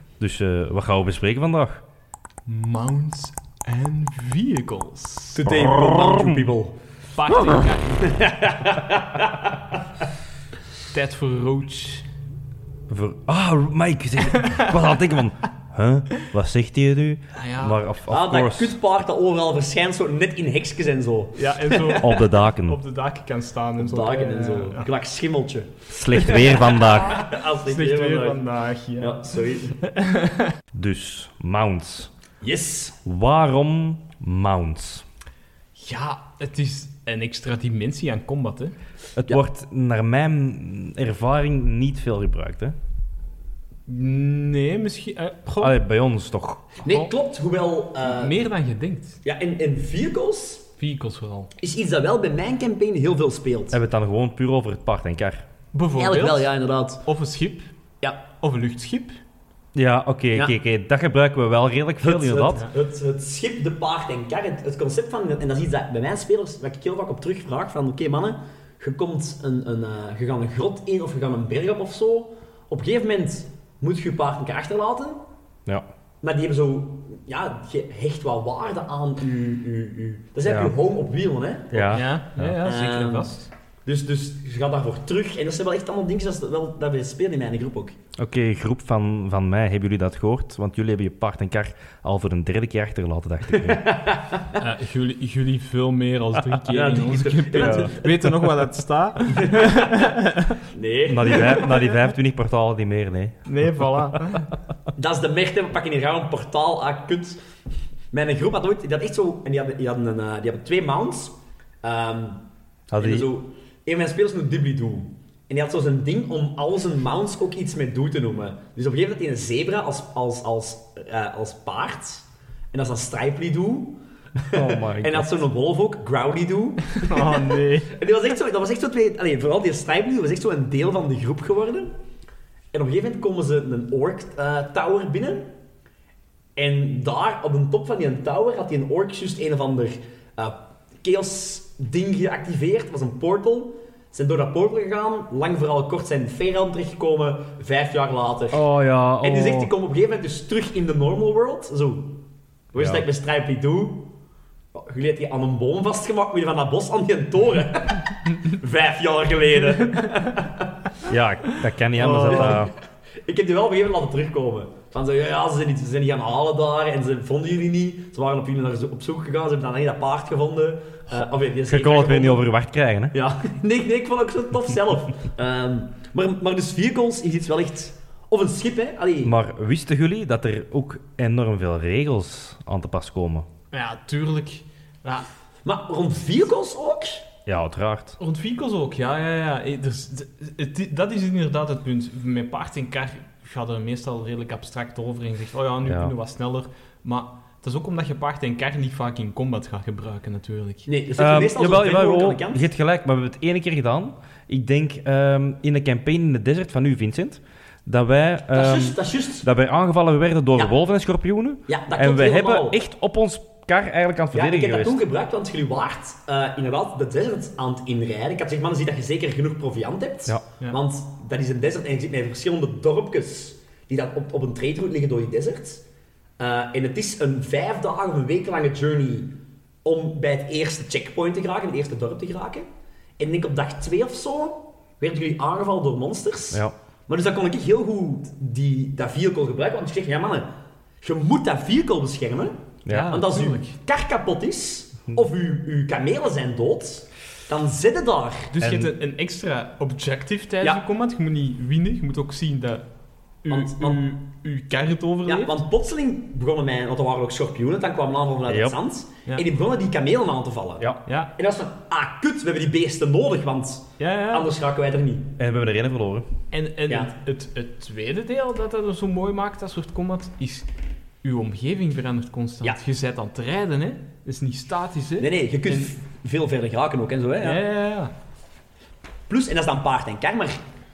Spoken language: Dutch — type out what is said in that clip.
Dus eh, wat gaan we bespreken vandaag? Mounts and vehicles. Today we will mount you people. Paardenkar. Tijd voor Roach. Voor... Ah, Mike, zeg... wat had ik van... Huh? Wat zegt hij nu? Ah, ja. Maar of, of Ah, dat course, kutpaard dat overal verschijnt, zo net in heksjes en zo. Ja, en zo op de daken. op de daken kan staan. En zo. Dagen Ja, en zo. ja. Kwak schimmeltje. Slecht weer vandaag. Als dit Slecht weer helemaal- vandaag, ja. Ja, sorry. Dus, mounts. Yes. Waarom mounts? Ja, het is een extra dimensie aan combat, hè. Het wordt naar mijn ervaring niet veel gebruikt, hè? Nee, misschien... eh, goh, Allee, bij ons toch. Nee, Oh. klopt. Hoewel... eh, meer dan je denkt. Ja, en, en vehicles Vehicles vooral. is iets dat wel bij mijn campaign heel veel speelt. Hebben we het dan gewoon puur over het paard en kar? Bijvoorbeeld. Eigenlijk wel, ja, inderdaad. Of een schip. Ja. Of een luchtschip. Ja, oké, Ja. oké, oké. Dat gebruiken we wel redelijk veel, Het- inderdaad. Het, het, het schip, de paard en kar, het, het concept van... En dat is iets dat bij mijn spelers, waar ik heel vaak op terugvraag, van oké mannen, je, komt een, een, eh, je gaat een grot in of je gaat een berg op of zo. Op een gegeven moment moet je je paard en kar achterlaten, Ja. maar die hebben zo... Ja, je hecht wat waarde aan je... je, je dat is eigenlijk Ja. je home op wielen, hè. Ja. ja, ja, ja, zeker en Ehm, vast. Dus, dus je gaat daarvoor terug. En dat zijn wel echt allemaal dingen dat, wel, dat we spelen in mijn groep ook. Oké, groep van, van mij, hebben jullie dat gehoord? Want jullie hebben je paard en kar al voor een derde keer achterlaten, dacht ik. nu. Ja, Eh, jullie, jullie veel meer als drie keer Ja, in drie onze keer. campaign. Ja. Weet je nog waar dat staat? Nee. na, die vijf, na die 25 portalen niet meer, nee. Nee, voilà. Dat is de merk, hè. we pakken hier gauw een portaal aan kut. Mijn groep had ooit, die had echt zo, en die hadden, die hadden, een, eh, die hadden twee mounts. Ehm Had en die- zo, een van mijn spelers noemt Dibbly Doo. En die had zo zijn ding om al zijn mounts ook iets met Doo te noemen. Dus op een gegeven moment had hij een zebra als, als, als, eh, als paard. En dat is dan Stripely Doo. Oh my god. En had zo'n wolf ook, Growly Doo. Oh nee. En die was echt zo, dat was echt zo twee... Allee, vooral die Stripely Doo was echt zo een deel van de groep geworden. En op een gegeven moment komen ze een ork eh, tower binnen. En daar, op de top van die tower, had die een ork juist een of ander eh, chaos ding geactiveerd. Het was een portal. Ze zijn door dat portal gegaan. Lang vooral kort zijn in Feyran terechtgekomen. Vijf jaar later. Oh ja, oh. En die zegt, die komen op een gegeven moment dus terug in de normal world. Zo. Hoe is Ja. dat ik mijn Stripely doe? Oh, Jullie hebben die aan een boom vastgemaakt, moet je van dat bos aan die toren. Vijf jaar geleden. Ja, dat kan niet anders. Oh. dat dat- Ik heb die wel op een gegeven moment laten terugkomen. Van zo, ja, ja, ze zijn, niet, ze zijn niet gaan halen daar en ze vonden jullie niet. Ze waren op jullie naar zo- op zoek gegaan, ze hebben dan alleen dat paard gevonden. Eh, of nee, die Je kon het weer niet overwacht krijgen, hè. Ja, nee, nee, ik vond het ook zo tof zelf. Ehm, maar, maar dus vehicles is iets wel echt... Of een schip, hè. Allee, Maar wisten jullie dat er ook enorm veel regels aan te pas komen? Ja, tuurlijk. Ja, maar rond vehicles ook? Ja, uiteraard. rond vehicles ook, ja, ja, ja. Eh, Dus, d- het i- dat is inderdaad het punt. Met paard en kar gaat er meestal redelijk abstract over en zegt, oh ja, nu Ja. kunnen we wat sneller. Maar het is ook omdat je paard en kar niet vaak in combat gaat gebruiken, natuurlijk. Nee, dat zit je Ehm, meestal jawel, zo ver jawel, mogelijk aan jawel. de kant. Je hebt gelijk, maar we hebben het ene keer gedaan. Ik denk ehm, in een campaign in de desert van u, Vincent, dat wij, Dat ehm, is juist, dat is juist. dat wij aangevallen werden door Ja. wolven en schorpioenen. Ja, dat en klopt we helemaal. hebben echt op ons kar eigenlijk aan het Ja, ik verdedigen heb dat geweest. toen gebruikt, want jullie waart eh, inderdaad de desert aan het inrijden. Ik had gezegd, man, zie dat je zeker genoeg proviant hebt. Ja. Ja. Want dat is een desert en je zit met verschillende dorpjes die dan op, op een trade liggen door die desert. Eh, en het is een vijf dagen of een week lange journey om bij het eerste checkpoint te geraken, het eerste dorp te geraken. En ik denk op dag twee of zo werden jullie aangevallen door monsters. Ja. Maar dus dan kon ik heel goed die, dat vehicle gebruiken, want ik zeg, ja mannen, je moet dat vehicle beschermen. Ja. Want als uw tuurlijk. kar kapot is, of uw, uw kamelen zijn dood, dan zit het daar. Dus je En- hebt een, een extra objective tijdens Ja. je combat. Je moet niet winnen, je moet ook zien dat je Want- want- kar het overleeft. Ja, want plotseling begonnen mij, want er waren ook schorpioenen, dan kwamen aanval vanuit het Yep. zand, Ja. en die begonnen die kamelen aan te vallen. Ja. ja, En dat was van, ah kut, we hebben die beesten nodig, want ja, ja. anders raken wij er niet. En we hebben de rennen verloren. En, en Ja. het, het, het tweede deel dat dat zo mooi maakt, dat soort combat, is uw omgeving verandert constant. Ja. Je bent aan het rijden, hè? Dat is niet statisch, hè? Nee, nee, je kunt En- veel verder geraken ook en zo. Hè, Ja, Ah. ja. ja, ja. Plus, en dat is dan paard en kar, maar